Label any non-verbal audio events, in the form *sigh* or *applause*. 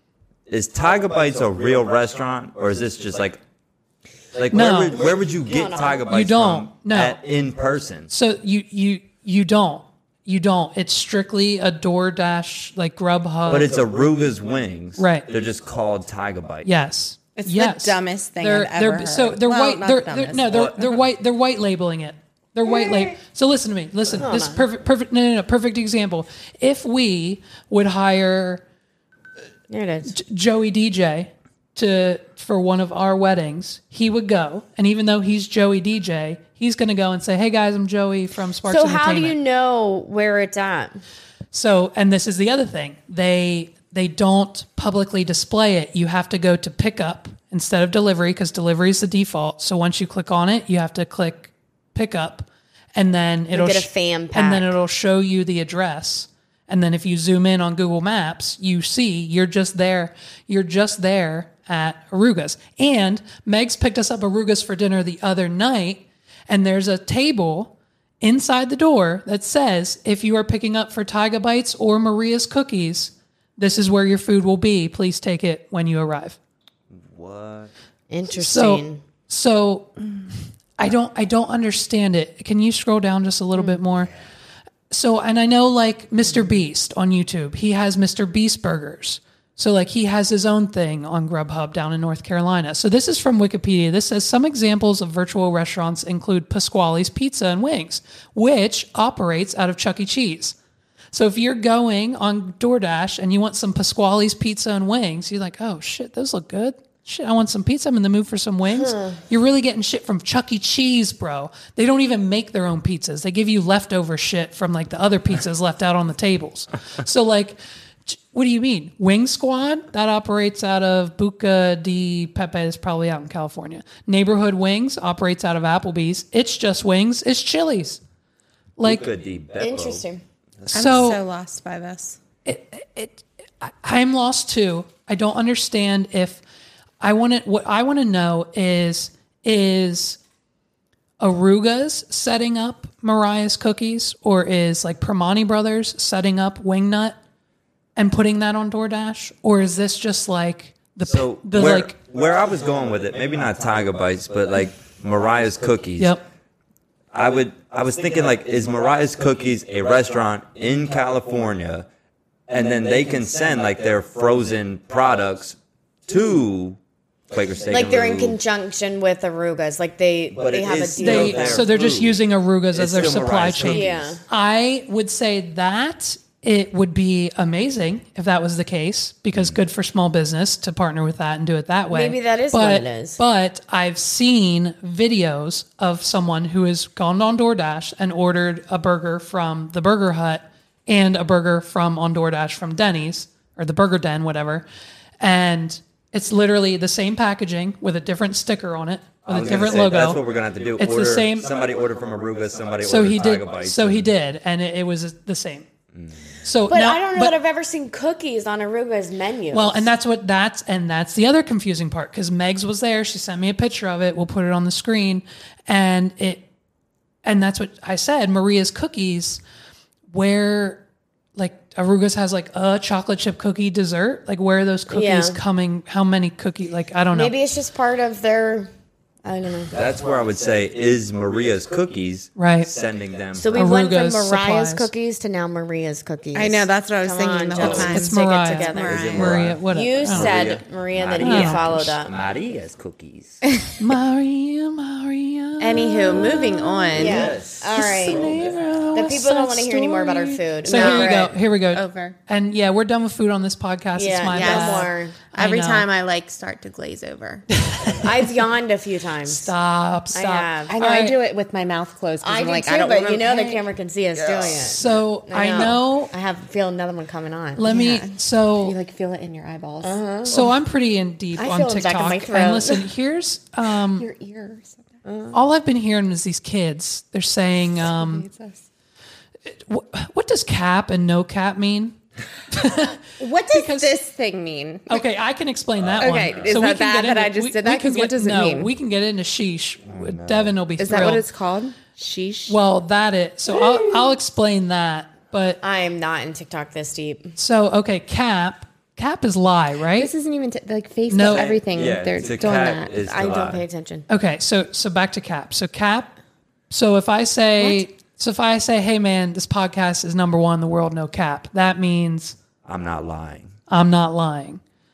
is Tiger Bites a real restaurant or is this just like like No. where, would, where would you get Tiger Bites don't. from No. at- in person? So you you you don't. You don't. It's strictly a DoorDash like Grubhub. But it's Aruga's wings. Right. They're just called Tiger Bites. Yes. It's the yes. dumbest thing they're, I've they're, ever So heard. they're Well, white. not They're, the they're, dumbest, no, they're, but- they're white. They're white labeling it. They're white label. So listen to me. Listen. This is perfect. Perfect. No, no, no. Perfect example. If we would hire There it is. Joey DJ to for one of our weddings, he would go, and even though he's Joey DJ, he's going to go and say, "Hey guys, I'm Joey from Sparks So Entertainment." how do you know where it's at? So, and this is the other thing they they don't publicly display it. You have to go to pickup instead of delivery because delivery is the default. So once you click on it, you have to click pickup, and then it'll get a sh- fan and then pack. it'll show you the address. And then if you zoom in on Google Maps, you see you're just there. You're just there at Arugas. And Meg's picked us up Arugas for dinner the other night, and there's a table inside the door that says if you are picking up for Tyga Bites or Maria's Cookies, This is where your food will be. Please take it when you arrive. What? Interesting. So, so I don't I don't understand it. Can you scroll down just a little bit more? So, and I know like Mr. Beast on YouTube, he has Mr. Beast burgers. So, like he has his own thing on Grubhub down in North Carolina. So, this is from Wikipedia. This says some examples of virtual restaurants include Pasquale's Pizza and Wings, which operates out of Chuck E. Cheese. So if you're going on DoorDash and you want some Pasquale's pizza and wings, you're like, oh shit, those look good. Shit, I want some pizza. I'm in the mood for some wings. You're really getting shit from Chuck E. Cheese, bro. They don't even make their own pizzas. They give you leftover shit from like the other pizzas left out on the tables. So like, ch- what do you mean? Wing Squad that operates out of Buca di Pepe is probably out in California. Neighborhood Wings operates out of Applebee's. It's just wings. It's Chili's. Like Good D Beppo. Interesting. I'm so, so lost by this. I'm lost too. I don't understand if I want to. What I want to know is is Aruga's setting up Mariah's cookies, or is like Permani Brothers setting up Wingnut and putting that on DoorDash, or is this just like the So the where, like where I was going with it, maybe not Tiger Bites, but like Mariah's Cookies. yep I would. I was thinking like, is Mariah's Cookies a restaurant in California, and then they can send like their frozen products to Quaker Steak. Like and they're in Brew. conjunction with Arugas. Like they But they it have a is deal. still they their there. so they're just food. using Arugas It's as their still supply Mariah's chain. Cookies. Yeah. I would say that it would be amazing if that was the case because good for small business to partner with that and do it that way. Maybe that is but, what it is. But I've seen videos of someone who has gone on DoorDash and ordered a burger from the Burger Hut and a burger from on DoorDash from Denny's or the Burger Den, whatever. And it's literally the same packaging with a different sticker on it, with a I was gonna different say, logo. That's what we're gonna have to do. It's the Order- same- Somebody ordered from Aruba. Somebody so ordered he Tiger did. Bites. So he did, and it, it was the same. So, but I don't know that I've ever seen cookies on Aruga's menu. Well, and that's what that's and that's the other confusing part because Megs was there. She sent me a picture of it. We'll put it on the screen, and it, and that's what I said. Maria's cookies, where like Arugas has like a chocolate chip cookie dessert. Like where are those cookies Yeah. coming? How many cookie? Like I don't know. maybe it's just part of their. I don't know. That's where I would say is Maria's Cookies Right. sending them. So we went from Mariah's Aruga's supplies. cookies to now Maria's cookies. I know, that's what I was Come thinking on, the whole Jess, time. let's It's take Mariah. it together. It's Mariah. Maria, what You said Maria, then you Maria. followed up. Maria's *laughs* Cookies. Maria, Maria. Anywho, moving on. Yes. All right. The The people don't want to hear any more about our food. So No. here we go. Right. Here we go. Over. And yeah, we're done with food on this podcast. Yeah, it's my no bad. more. I Every know. time I like start to glaze over. I've yawned a few times. Stop. Stop. have. I I know All I right. do it with my mouth closed. 'cause I I'm do like, too, I don't but wanna- you know the Hey. camera can see us doing it. So I know. I have feel another one coming on. let me. So You like oh. feel it in your eyeballs, so I'm pretty in deep I on feel it TikTok. back in my And throat. listen, *laughs* here's um, your ears. all I've been hearing is these kids. They're saying, Mm-hmm. um, "Wh- "What does cap and no cap mean?" What does Because- this thing mean? Okay, I can explain that one. Okay, is we can that get bad that I into- just we- did we that? can 'Cause what get- does it no, mean? We can get into sheesh. Devin will be. Is that what thrilled. it's called? Sheesh. Well, that is. So I'll, I'll explain that. But I am not in TikTok this deep. so okay, cap cap is lie, right? this isn't even t- like Facebook. No. everything Yeah, they're to doing cat that. is I the don't lie. pay attention. okay, so so back to cap. So cap. So if I say so if I say, hey man, this podcast is number one in the world, no cap. That means I'm not lying. I'm not lying.